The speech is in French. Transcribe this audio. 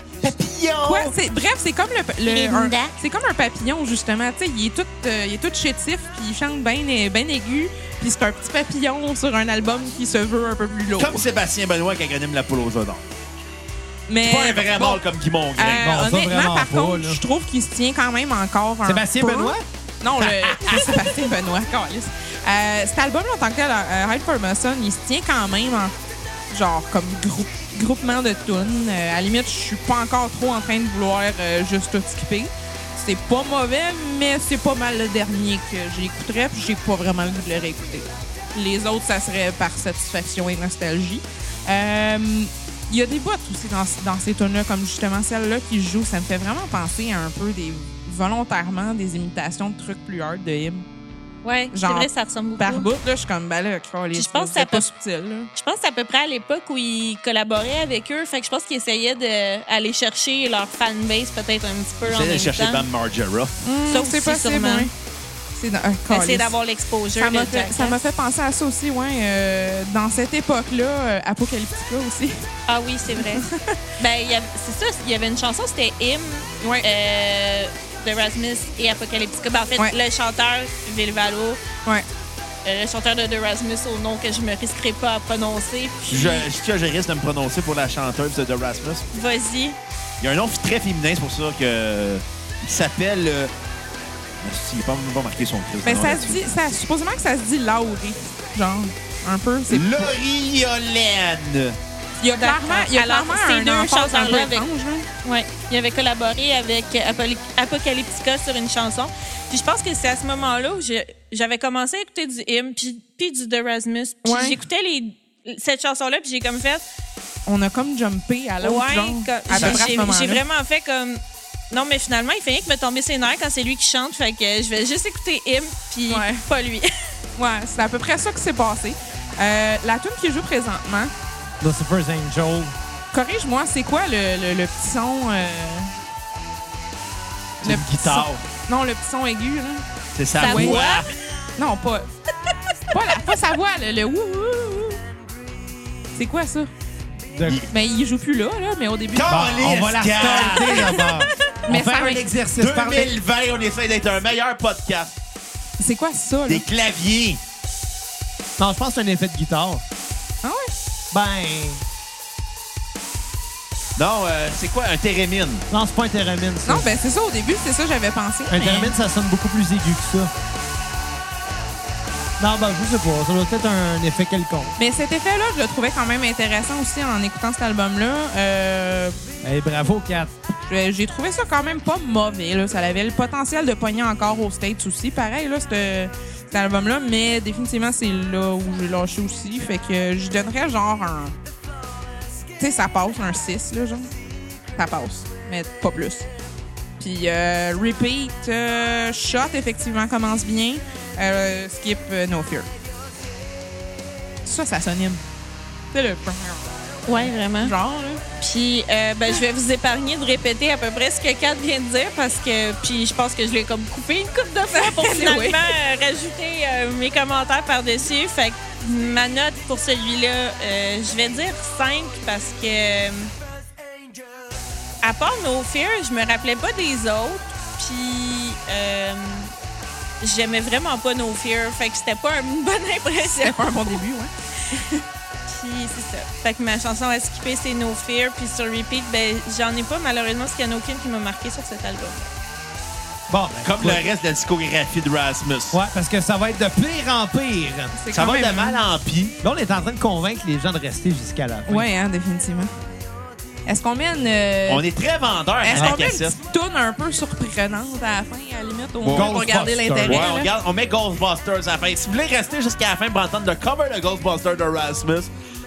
Ouais, c'est bref, c'est comme le, le- Linda. un- c'est comme un papillon justement, tu sais, il est tout euh, il est tout chétif, puis il chante bien ben aigu, puis c'est un petit papillon sur un album qui se veut un peu plus lourd. Comme Sébastien Benoît qui anime la poule aux odons. mais Pas un vrai bon, mâle comme Guy Mongrain. euh, Bon, ça, honnêtement vraiment par pas, contre, là. je trouve qu'il se tient quand même encore un Sébastien peu. Benoît? Non, le Sébastien Benoît, câlisse. euh, cet album en tant que tel, euh, Hide for Mason, il se tient quand même en genre comme groupe groupement de tunes. Euh, à la limite, je suis pas encore trop en train de vouloir euh, juste tout skipper. C'est pas mauvais, mais c'est pas mal le dernier que j'écouterais, puis j'ai pas vraiment le goût de le réécouter. Les autres, ça serait par satisfaction et nostalgie. Euh, Il y a des boîtes aussi dans, dans ces tunes-là, comme justement celle-là qui joue. Ça me fait vraiment penser à un peu des volontairement des imitations de trucs plus hard de him. Ouais, c'est Genre, vrai, ça ressemble beaucoup. Par bout, là, je suis comme, ben là, câlisse, Je pense là, que c'est ça pas peut- subtil, là. Je pense que c'est à peu près à l'époque où ils collaboraient avec eux. Fait que je pense qu'ils essayaient d'aller chercher leur fanbase peut-être un petit peu en J'essaie même de chercher temps. Bam Margera. Ça aussi, c'est possible, sûrement. ouais. C'est dans- ah, Essayer câlisse. hein. d'avoir l'exposure. Ça de m'a fait, Jackass. ça m'a fait penser à ça aussi, ouais. euh, dans cette époque-là, euh, Apocalyptica aussi. Ah oui, c'est vrai. ben, il y avait- c'est ça, il y avait une chanson, c'était Hymn Ouais. euh, de Rasmus et Apocalyptica. Ben, en fait, Ouais. le chanteur Villevalo, Ouais. euh, le chanteur de The Rasmus au nom que je me risquerai pas à prononcer. Je- Puis, Est-ce que je risque de me prononcer pour la chanteuse de The Rasmus? vas-y. Il y a un nom très féminin, c'est pour ça que. Il s'appelle. euh, Merci, il n'a pas, même pas marqué son Christ de Ah, Ben, nom ça se là-dessus. dit, ça, supposément que ça se dit Laurie, genre, un peu. Mm. C'est Loriolaine. Il y a clairement, il y a Alors, clairement ces un deux emphase un peu chanteurs-là avec- étrange, hein. Ouais, il avait collaboré avec Apoly- Apocalyptica sur une chanson. Puis je pense que c'est à ce moment-là où j'ai- j'avais commencé à écouter du hymne, puis, puis du The Rasmus. Puis Ouais. j'écoutais les, cette chanson-là, puis j'ai comme fait, On a comme jumpé à l'autre, ouais, genre, comme- à peu près à ce j'ai- j'ai moment-là. vraiment fait comme, non, mais finalement, il fait rien que me tomber ses nerfs quand c'est lui qui chante, fait que je vais juste écouter hymne, puis Ouais. pas lui. Ouais, c'est à peu près ça qui s'est passé. Euh, la tune qui joue présentement, Lucifer's Angel. corrige-moi, c'est quoi le, le- le petit son... euh, C'est une petit guitare. son- Non, le petit son aigu, là. C'est sa, Sa voix. voix. Non, pas... pas, la, pas sa voix, le, le ouh, ouh, ouh. C'est quoi ça? De- Ben, il joue plus là, là, mais au début... Quand- Bon, Caliste, on va la gars. starter d'abord. On Mais va ça faire un m'est- exercice. Parlez- 2020, on essaie d'être un meilleur podcast. C'est quoi ça, là? Des claviers. Non, je pense que c'est un effet de guitare. Ah ouais? Ben, Non, euh, c'est quoi un thérémine? non, c'est pas un theremin, ça. Non, ben c'est ça, au début, c'est ça que j'avais pensé. Un mais- theremin, ça sonne beaucoup plus aigu que ça. Non, ben, je sais pas. Ça doit être un effet quelconque. Mais cet effet-là, je le trouvais quand même intéressant aussi en écoutant cet album-là. Euh, Eh, bravo, Kat. j'ai j'ai trouvé ça quand même pas mauvais. Là. Ça avait le potentiel de pogner encore aux States aussi. Pareil, là, cet, cet album-là. Mais définitivement, c'est là où j'ai lâché aussi. Fait que je donnerais genre un... Tu sais, ça passe, un 6, là, genre. Ça passe, mais pas plus. Puis euh, Repeat, euh, Shot, effectivement, commence bien. Euh, skip, euh, No Fear. Ça, ça s'anime. C'est le Ouais, vraiment. genre, là. Puis euh, ben, je vais vous épargner de répéter à peu près ce que Kat vient de dire parce que puis je pense que je l'ai comme coupé une coupe de fois pour finalement Oui. euh, rajouter euh, mes commentaires par-dessus. Fait que ma note pour celui-là, euh, je vais dire 5 parce que euh, à part No Fear, je me rappelais pas des autres. Puis euh, j'aimais vraiment pas No Fear. Fait que c'était pas une bonne impression. C'était pas un bon début, ouais. Puis c'est ça. Fait que ma chanson à skipper, c'est No Fear. Puis sur Repeat, ben, j'en ai pas malheureusement parce qu'il n'y en a aucune qui m'a marqué sur cet album. Bon, ben, Comme écoute. le reste de la discographie de Rasmus. Ouais, parce que ça va être de pire en pire. C'est Ça quand va de même- mal en pis. Là, on est en train de convaincre les gens de rester jusqu'à la fin. Ouais, hein, définitivement. Est-ce qu'on met une. euh, On est très vendeur à Est-ce la qu'on met une cassette. petite toune un peu surprenante à la fin, à la limite, au moins Bon. pour garder Ghostbusters. l'intérêt? Ouais, là? on, garde- on met Ghostbusters à la fin. Si vous voulez rester jusqu'à la fin pour entendre le cover de Ghostbusters de Rasmus,